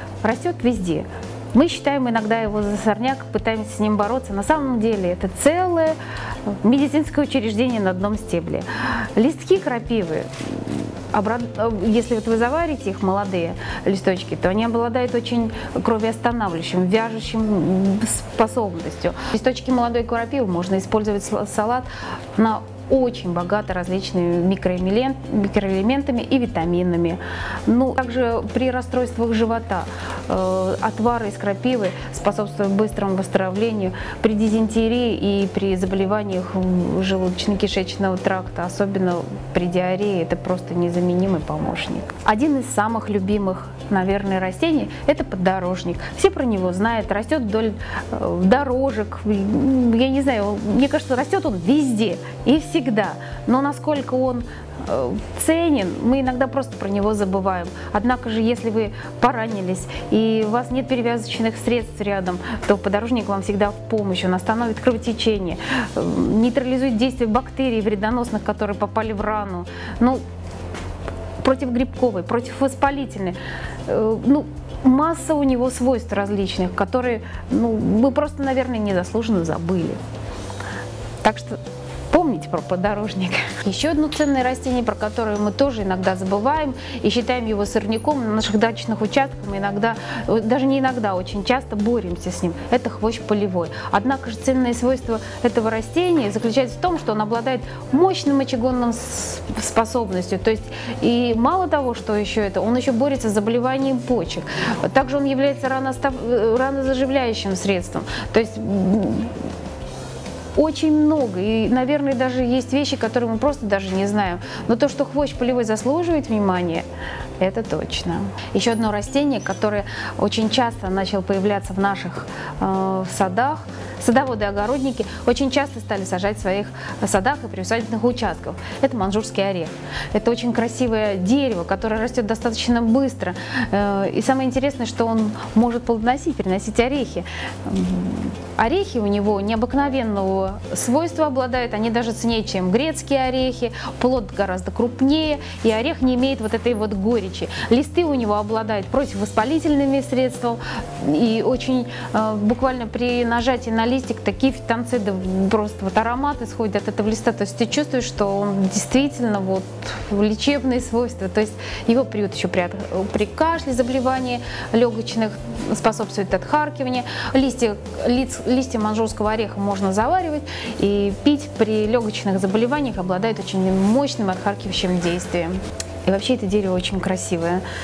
Растет везде. Мы считаем иногда его за сорняк, пытаемся с ним бороться. На самом деле это целое медицинское учреждение на одном стебле. Листки крапивы если вот вы заварите их, молодые листочки, то они обладают очень кровоостанавливающим, вяжущим способностью. Листочки молодой крапивы можно использовать в салат на очень богата различными микроэлементами и витаминами. Ну, также при расстройствах живота э, отвары из крапивы способствуют быстрому выздоровлению при дизентерии и при заболеваниях желудочно-кишечного тракта, особенно при диарее, это просто незаменимый помощник. Один из самых любимых, наверное, растений – это поддорожник. Все про него знают, растет вдоль э, дорожек, я не знаю, мне кажется, растет он везде и все всегда. Но насколько он э, ценен, мы иногда просто про него забываем. Однако же, если вы поранились и у вас нет перевязочных средств рядом, то подорожник вам всегда в помощь. Он остановит кровотечение, э, нейтрализует действие бактерий вредоносных, которые попали в рану. Ну, противогрибковый, противовоспалительный. Э, ну, масса у него свойств различных, которые ну, мы просто, наверное, незаслуженно забыли. Так что помните про подорожник. Еще одно ценное растение, про которое мы тоже иногда забываем и считаем его сорняком на наших дачных участках, мы иногда, даже не иногда, очень часто боремся с ним. Это хвощ полевой. Однако же ценное свойство этого растения заключается в том, что он обладает мощным очагонным способностью. То есть и мало того, что еще это, он еще борется с заболеванием почек. Также он является рано, рано заживляющим средством. То есть очень много. И, наверное, даже есть вещи, которые мы просто даже не знаем. Но то, что хвощ полевой заслуживает внимания, это точно. Еще одно растение, которое очень часто начало появляться в наших э, садах, садоводы и огородники очень часто стали сажать в своих садах и приусадебных участках. Это манжурский орех. Это очень красивое дерево, которое растет достаточно быстро. Э, и самое интересное, что он может плодоносить, приносить орехи. Орехи у него необыкновенного свойства обладают, они даже ценнее, чем грецкие орехи, плод гораздо крупнее, и орех не имеет вот этой вот горечи. Листы у него обладают противовоспалительными средствами, и очень э, буквально при нажатии на листик такие фитонциды, просто вот аромат исходит от этого листа, то есть ты чувствуешь, что он действительно вот лечебные свойства, то есть его приют еще при, при кашле, заболевании легочных, способствует отхаркиванию, листья, лиц, листья манжурского ореха можно заваривать. И пить при легочных заболеваниях, обладает очень мощным отхаркивающим действием. И вообще это дерево очень красивое.